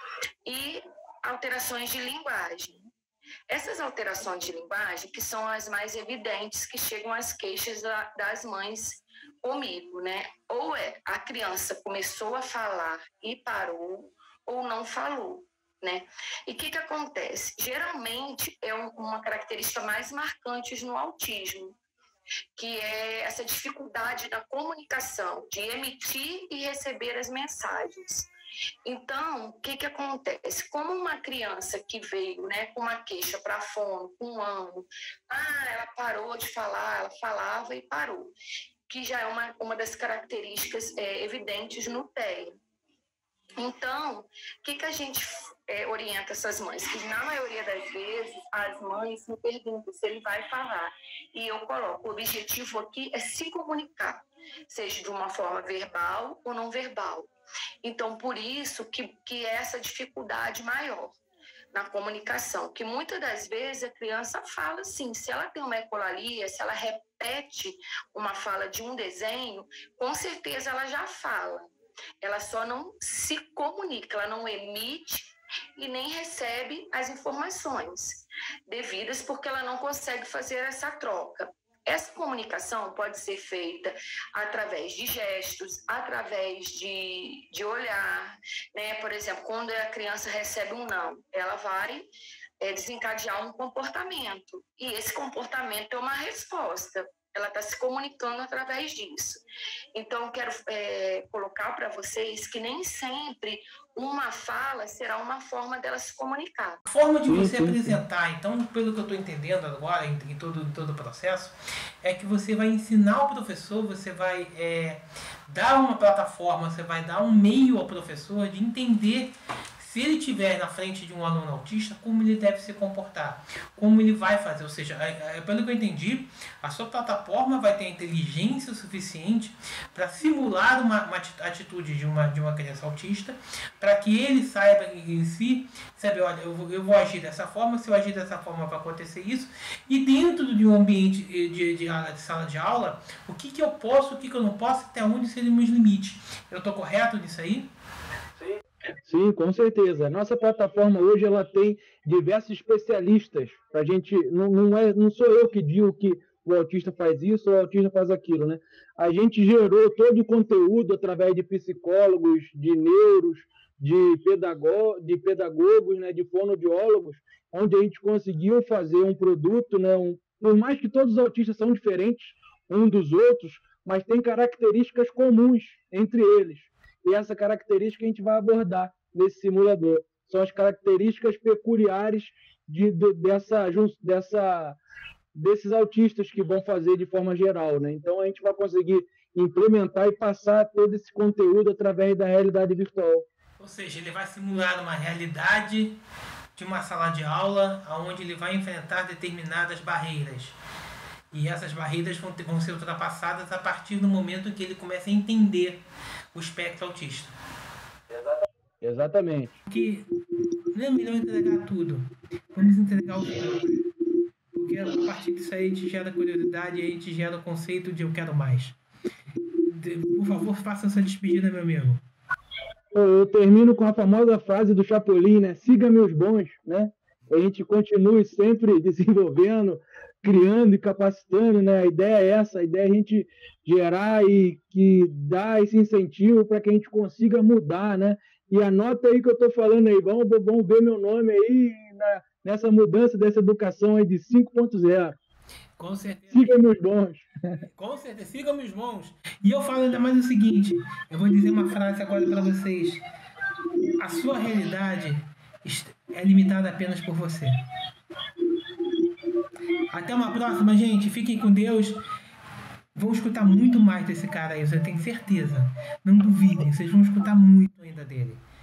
e alterações de linguagem. Essas alterações de linguagem, que são as mais evidentes, que chegam às queixas da, das mães comigo, né? Ou é a criança começou a falar e parou, ou não falou, né? E o que, que acontece? Geralmente é um, uma característica mais marcante no autismo, que é essa dificuldade da comunicação, de emitir e receber as mensagens. Então, o que, que acontece? Como uma criança que veio né, com uma queixa para fono, com um ano, ah, ela parou de falar, ela falava e parou, que já é uma, uma das características é, evidentes no TEA. Então, o que, que a gente é, orienta essas mães? Que na maioria das vezes as mães me perguntam se ele vai falar. E eu coloco: o objetivo aqui é se comunicar, seja de uma forma verbal ou não verbal. Então, por isso que, que é essa dificuldade maior na comunicação, que muitas das vezes a criança fala assim, se ela tem uma ecolalia, se ela repete uma fala de um desenho, com certeza ela já fala. Ela só não se comunica, ela não emite e nem recebe as informações devidas porque ela não consegue fazer essa troca. Essa comunicação pode ser feita através de gestos, através de, de olhar, né? Por exemplo, quando a criança recebe um não, ela vai é, desencadear um comportamento. E esse comportamento é uma resposta ela está se comunicando através disso. Então, quero é, colocar para vocês que nem sempre uma fala será uma forma dela se comunicar. A forma de você apresentar, então, pelo que eu estou entendendo agora, em, em, todo, todo o processo, é que você vai ensinar o professor, você vai é, dar uma plataforma, você vai dar um meio ao professor de entender se ele estiver na frente de um aluno autista, como ele deve se comportar, como ele vai fazer. Ou seja, é, é, pelo que eu entendi, a sua plataforma vai ter inteligência suficiente para simular uma, uma, atitude de uma, de uma criança autista, para que ele saiba em si, sabe, olha, eu vou, eu vou agir dessa forma, se eu agir dessa forma vai acontecer isso, e dentro de um ambiente de, de, de, de sala de aula, o que, que eu posso, o que, que eu não posso, até onde seriam meus limites. Eu estou correto nisso aí? Sim, com certeza. Nossa plataforma hoje ela tem diversos especialistas. A gente não, não é, não sou eu que digo que o autista faz isso ou o autista faz aquilo, né? A gente gerou todo o conteúdo através de psicólogos, de neuros, de, pedago, de pedagogos, né, de fonoaudiólogos, onde a gente conseguiu fazer um produto, né, um, por mais que todos os autistas são diferentes um dos outros, mas tem características comuns entre eles. E essa característica a gente vai abordar nesse simulador. São as características peculiares de, de, dessa, dessa, desses autistas que vão fazer de forma geral. Né? Então a gente vai conseguir implementar e passar todo esse conteúdo através da realidade virtual. Ou seja, ele vai simular uma realidade de uma sala de aula onde ele vai enfrentar determinadas barreiras. E essas barreiras vão, ter, vão ser ultrapassadas a partir do momento que ele começa a entender o espectro autista. Exatamente. Que não é melhor entregar tudo. Vamos entregar o pouco. Porque a partir disso aí a gente gera curiosidade e a gente gera o conceito de eu quero mais. Por favor, faça essa despedida, meu amigo. Eu termino com a famosa frase do Chapolin, né? Siga meus bons, né? A gente continue sempre desenvolvendo, criando e capacitando, né? A ideia é essa, a ideia é a gente gerar e que dá esse incentivo para que a gente consiga mudar, né? E anota aí que eu estou falando aí, vamos, vamos ver meu nome aí na, nessa mudança dessa educação aí de 5.0. Com certeza. Siga meus bons. Com certeza, siga meus bons. E eu falo ainda mais o seguinte: eu vou dizer uma frase agora para vocês. A sua realidade é limitada apenas por você. Até uma próxima, gente. Fiquem com Deus. Vão escutar muito mais desse cara aí, eu tenho certeza. Não duvidem, vocês vão escutar muito ainda dele.